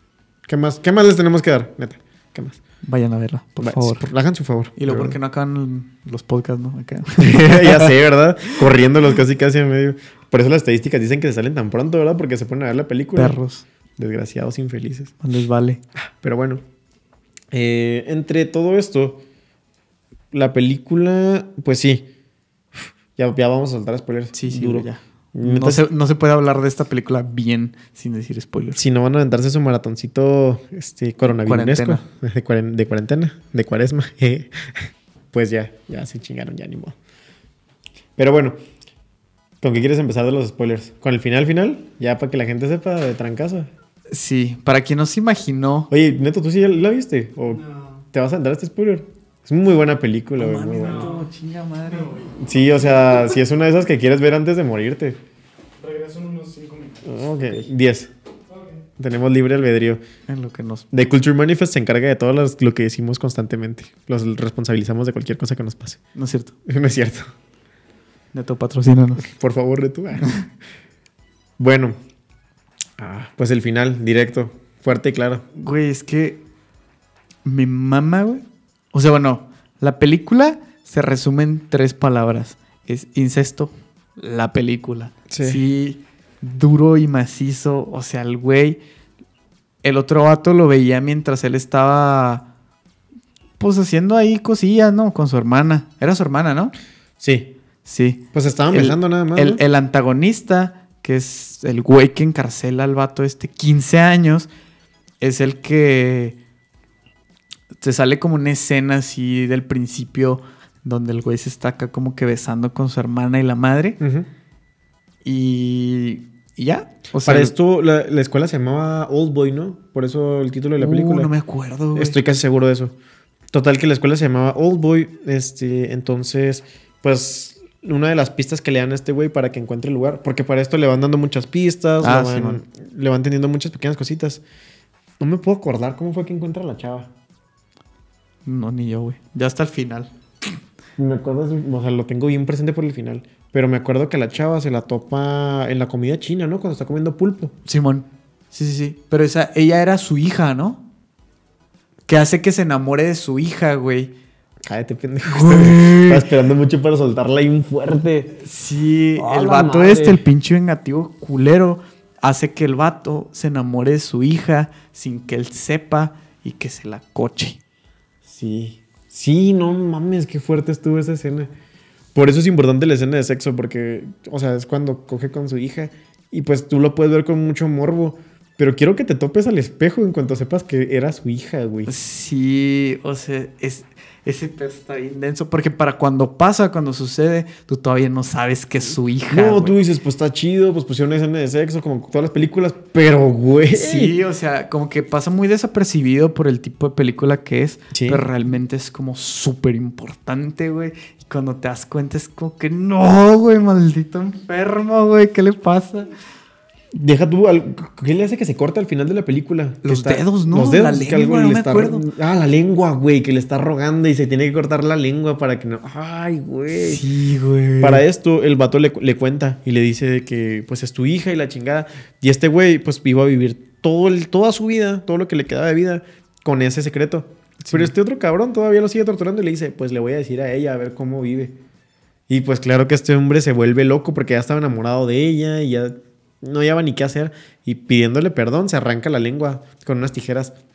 ¿Qué más? ¿Qué más les tenemos que dar? Neta. ¿Qué más? Vayan a verla, por Va- favor. por- hagan su favor. Y luego de porque no acaban los podcasts, ¿no? Acá. verdad. ya sé, ¿verdad? Corriéndolos casi casi en medio. Por eso las estadísticas dicen que se salen tan pronto, ¿verdad? Porque se ponen a ver la película. Perros. Desgraciados, infelices. Más les vale. Pero bueno. eh, entre todo esto, la película, pues sí. Ya, ya vamos a soltar spoilers. Sí, sí, güey, ya. Neta, No se, no se puede hablar de esta película bien sin decir spoilers. Si no van a aventarse su maratoncito este, coronavirusco de, cuaren- de cuarentena, de cuaresma, eh, pues ya, ya se chingaron, ya ni modo. Pero bueno, ¿con qué quieres empezar de los spoilers? ¿Con el final final? Ya para que la gente sepa de trancazo. Sí, para quien no se imaginó. Oye, Neto, ¿tú sí ya la viste? ¿O No. te vas a entrar a este spoiler? Es muy buena película, güey. muy buena. no, chinga madre. Pero, güey, Sí, o sea, si es una de esas que quieres ver antes de morirte. regreso en unos 5 minutos. Ok, 10. Tenemos libre albedrío. En lo que nos. The Culture Manifest se encarga de todo las- lo que decimos constantemente. Los responsabilizamos de cualquier cosa que nos pase. No es cierto. No es cierto. Neto, patrocínanos. Por favor, de tú. Ah. bueno. Ah, pues el final, directo. Fuerte y claro. Güey, es que. Mi mamá, güey. O sea, bueno, la película se resume en tres palabras: es incesto, la película. Sí. Sí. duro y macizo. O sea, el güey. El otro vato lo veía mientras él estaba. Pues haciendo ahí cosillas, ¿no? Con su hermana. Era su hermana, ¿no? Sí. Sí. Pues estaban El- besando nada más. El, ¿no? el antagonista, que es el güey que encarcela al vato este 15 años, es el que se sale como una escena así del principio donde el güey se está acá como que besando con su hermana y la madre Ujú. y, y ya. O Para esto, la, la escuela se llamaba Old Boy, ¿no? Por eso el título de la Uh, película. no me acuerdo. güey. Estoy casi seguro de eso. Total que la escuela se llamaba Old Boy, este, entonces, pues una de las pistas que le dan a este güey para que encuentre el lugar, porque para esto le van dando muchas pistas, Ah, le, van, Simón. le van teniendo muchas pequeñas cositas. No me puedo acordar cómo fue que encuentra a la chava. No, ni yo, güey. Ya hasta el final. Me acuerdo, o sea, lo tengo bien presente por el final. Pero me acuerdo que la chava se la topa en la comida china, ¿no? Cuando está comiendo pulpo. Simón. Sí, sí, sí. Pero esa, ella era su hija, ¿no? Que hace que se enamore de su hija, güey. Cállate, pendejo. Güey. Estaba esperando mucho para soltarla ahí un fuerte. Sí, A el la vato madre. este, el pinche vengativo culero, hace que el vato se enamore de su hija sin que él sepa y que se la coche. Sí. Sí, no mames, qué fuerte estuvo esa escena. Por eso es importante la escena de sexo, porque, o sea, es cuando coge con su hija y pues tú lo puedes ver con mucho morbo. Pero quiero que te topes al espejo en cuanto sepas que era su hija, güey. Sí, o sea, es, ese pedo está bien denso, porque para cuando pasa, cuando sucede, tú todavía no sabes que es su hija. No, güey. tú dices, pues está chido, pues pusieron una escena de sexo, como todas las películas, pero güey. Sí, o sea, como que pasa muy desapercibido por el tipo de película que es, Sí. pero realmente es como súper importante, güey. Y cuando te das cuenta es como que no, güey, maldito enfermo, güey, ¿qué le pasa? Deja tú, al- ¿qué le hace que se corta al final de la película? Que Los dedos, ¿no? Los dedos, La que algo lengua, no le me está- acuerdo. Ah, la lengua, güey, que le está rogando y se tiene que cortar la lengua para que no. Ay, güey. Sí, güey. Para esto, el vato le, le cuenta y le dice de que, pues, es tu hija y la chingada. Y este güey, pues, iba a vivir todo el- toda su vida, todo lo que le quedaba de vida, con ese secreto. Pero este otro cabrón todavía lo sigue torturando y le dice, pues, le voy a decir a ella a ver cómo vive. Y, pues, claro que este hombre se vuelve loco porque ya estaba enamorado de ella y ya no lleva ni qué hacer. Y pidiéndole perdón, se arranca la lengua con unas tijeras.